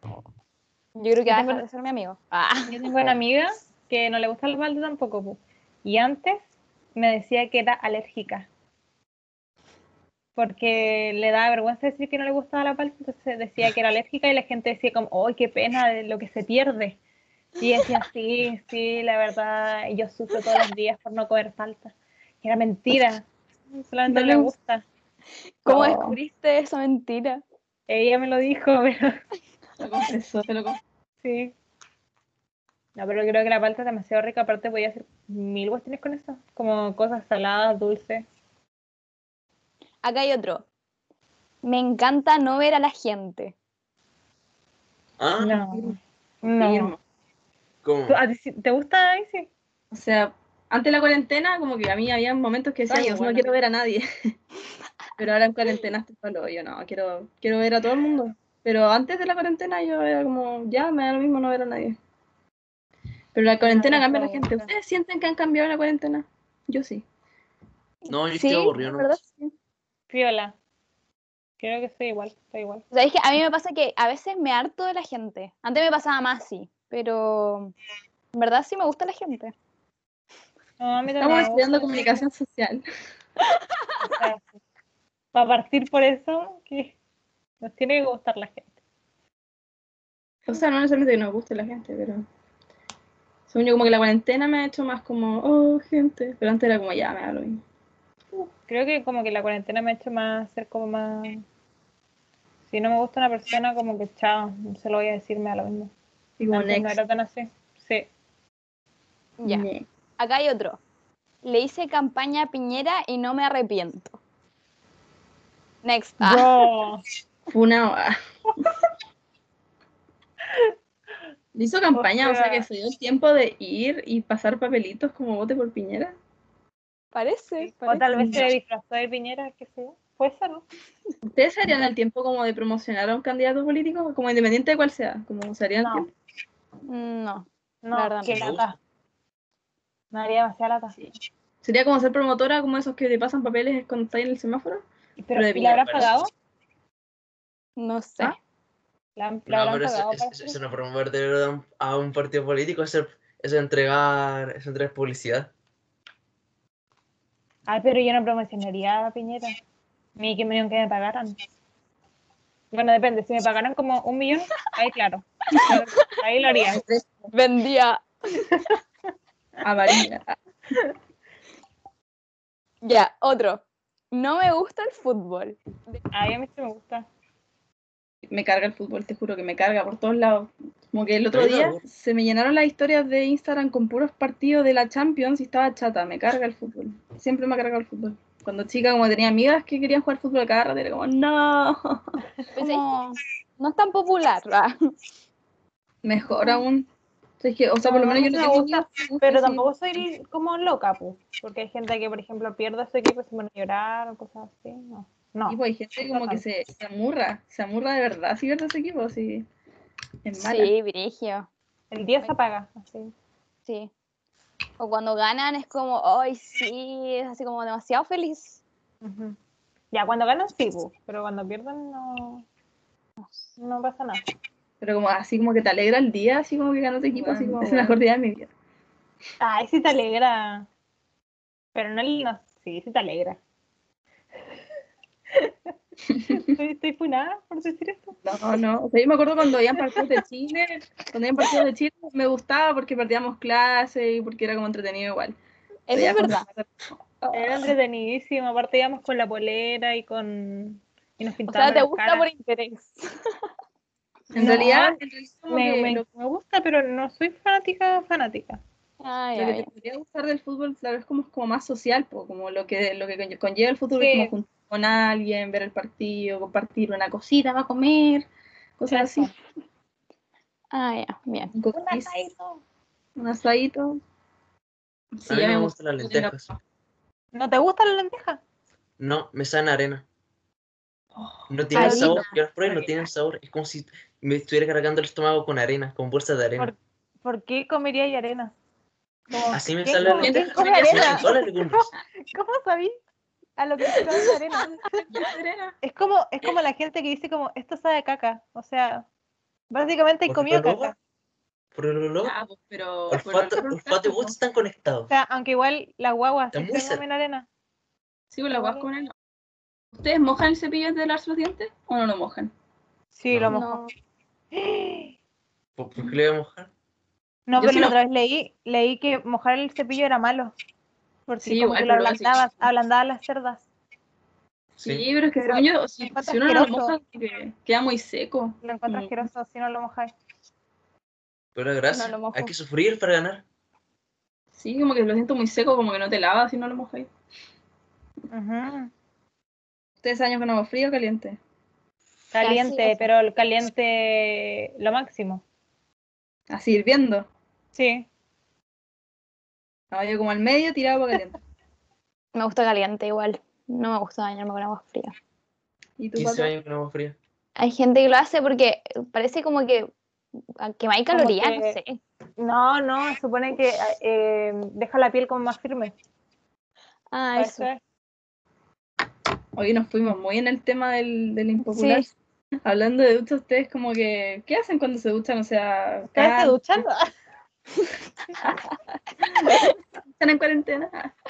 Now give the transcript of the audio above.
Yo creo que va a Yo dejar de ser mi amigo. Ah. Yo tengo una amiga que no le gusta el balde tampoco, po. y antes me decía que era alérgica. Porque le daba vergüenza decir que no le gustaba la palta, entonces decía que era alérgica y la gente decía como, ¡ay, qué pena de lo que se pierde! Y ella decía, sí, sí, la verdad, yo sufro todos los días por no comer palta. Y era mentira, solamente No no le le gusta. gusta. ¿Cómo Oh. descubriste esa mentira? Ella me lo dijo, pero Lo confesó, te lo confesó. sí. No, pero creo que la palta es demasiado rica, aparte podía hacer mil cuestiones con eso, como cosas saladas, dulces. Acá hay otro. Me encanta no ver a la gente. Ah, No. Ah, Guillermo. ¿cómo? ¿Tú- a ti sí- ¿Te gusta Icy? O sea, antes de la cuarentena, como que a mí había momentos que decía, Ay, "Dios, bueno. no quiero ver a nadie. Pero ahora en cuarentena estoy solo, yo no, quiero, quiero ver a todo el mundo. Pero antes de la cuarentena yo era como, ya, me da lo mismo no ver a nadie. Pero la cuarentena no cambia a la me gente. gusta. ¿Ustedes sienten que han cambiado la cuarentena? Yo sí. No, yo Sí, estoy la aburrido. ¿no? verdad Viola. Creo que soy igual, estoy igual. O sea, es que a mí me pasa que a veces me harto de la gente. Antes me pasaba más, sí, pero en verdad sí me gusta la gente. No, a mí también Estamos me estudiando gusta. comunicación social. O sea, Para partir por eso, que nos tiene que gustar la gente. O sea, no necesariamente que nos guste la gente, pero... Según yo, como que la cuarentena me ha hecho más como, oh, gente. Pero antes era como, ya, me da lo mismo. Creo que como que la cuarentena me ha hecho más ser como más. Si no me gusta una persona, como que chao, se lo voy a decirme a lo mismo. Y como Antes no next. era tan así. Sí. Ya. Ne- Acá hay otro. Le hice campaña a Piñera y no me arrepiento. Next. Ah, No. Una va. Le hizo campaña, o sea que sea- se dio el tiempo de ir y pasar papelitos como vote por Piñera. parece. O parece. tal vez se disfrazó de Piñera, qué sé yo. Puede ser, ¿no? ¿Ustedes se harían el tiempo como de promocionar a un candidato político? Como independiente de cuál sea. Como se harían el No. tiempo. No. No, La verdad qué no. lata. Me haría demasiada lata. Sería como ser promotora, como esos que le pasan papeles cuando está ahí en el semáforo. Pero, de ¿y Piñera, la habrán pero- pagado? No sé. ¿Ah? ¿La, la No, habrán pero eso, pagado? eso- parece? eso no promover de verdad a un- a un partido político, eso, eso es entregar, eso entregar publicidad. Ay, pero yo no promocionaría a Piñera. Ni que me que me pagaran. Bueno, depende. Si me pagaran como un millón, ahí claro. Ahí lo haría. Vendía. A Marina. Ya, otro. No me gusta el fútbol. Ay, a mí sí me gusta. Me carga el fútbol, te juro que me carga por todos lados. Como que el otro A mí día tampoco. se me llenaron las historias de Instagram con puros partidos de la Champions y estaba chata. Me carga el fútbol. Siempre me ha cargado el fútbol. Cuando chica, como tenía amigas que querían jugar fútbol a cada rato, era como, no. Como- No es tan popular. Ah, ¿verdad? Mejor aún. O sea, es que, o sea, por lo No, menos yo no no me tengo gusta, hijos, sí, Pero sí. tampoco soy como loca, pues. Porque hay gente que, por ejemplo, pierde su equipo y se pone a llorar o cosas así. No. No. Y pues, hay gente como que se, se amurra, se amurra de verdad, si pierde ese equipo, sí. Es mala. Sí, Brigio. El día se apaga. Así. Sí. O cuando ganan es como, ay, sí, es así como demasiado feliz. Ujú. Ya, cuando ganan sí, pues. Pero cuando pierden no. No pasa nada. Pero como así como que te alegra el día, así como que ganas equipo, así Bueno, como es bueno. la mejor día de mi vida. Ay, sí te alegra. Pero no, no sí, sí te alegra. estoy, estoy funada por decir esto. No, no. O sea, yo me acuerdo cuando habían partidos de Chile, cuando habían partidos de Chile, me gustaba porque perdíamos clase y porque era como entretenido igual. Eso Ya es cuando- verdad. Era entretenidísimo. Aparte íbamos con la polera y con. Y nos O pintaban sea, te las gusta caras. por interés. En No, realidad, en realidad como me, que me, lo, me gusta, pero no soy fanática, fanática. Ay, lo que ay, te podría gustar del fútbol, claro, es como, como más social, po, como lo que, lo que conlle- conlleva el fútbol, es Sí. como juntar con alguien, ver el partido, compartir una cosita, va a comer, cosas así. Eso. ay, Ah, ya, bien. Un Un cookies, asadito. un asadito. Sí, a mí ya me no me gusta gustan las la lentejas. papa. ¿No te gustan las lentejas? No, me saben a arena. No Harina. tienen sabor, yo las probé y no tienen sabor. Es como si me estuviera cargando el estómago con arena, con bolsas de arena. Por- ¿Por qué comería y arena? Como, Así me ¿qué- salen las cómo- lentejas. cómo Me arena? salen todas las legumbres. ¿Cómo sabí a lo que sabe la arena? Es como, es como la gente que dice como, esto sabe a caca. O sea, básicamente Por comió olor, caca. Por el olor, Ah, pues, pero por olfato, olor, olfato y no. gusto están conectados. O sea, aunque igual las guaguas Está sí muy se comen arena. Sí, pues la guas con el- ¿Ustedes mojan el cepillo antes de lavarse los dientes o no lo mojan? Sí, No. lo mojó. No. ¿Por, por qué le voy a mojar? No, Yo pero sí la lo- otra vez leí, leí que mojar el cepillo era malo. Porque Sí, como igual, que lo pero así- ablandabas, ablandabas las cerdas. Sí, Sí. pero es que Pero según yo, si, encuentro si uno no lo asqueroso. moja, como que queda muy seco. Lo encuentro Mm. asqueroso si no lo mojáis. Pero gracias, No lo mojo. hay que sufrir para ganar. Sí, como que lo siento muy seco, como que no te lavas si no lo mojáis. Ujú. ¿Ustedes años con agua fría o caliente? Así Caliente, es. pero el caliente lo máximo. Así, hirviendo. Sí. No, yo como al medio tirado para caliente. Me gusta caliente igual. No me gusta bañarme con agua fría. ¿Y tú, 15 Pato? años con agua fría. Hay gente que lo hace porque parece como que a- que hay Como calorías, no que- sé. No, no, supone que eh, deja la piel como más firme. Ah, Parece- eso. Hoy nos fuimos muy en el tema del, del impopular. Hablando de ducha, ustedes como que, ¿qué hacen cuando se duchan? O sea, ¿Ustedes se ¿can- duchan? están en cuarentena.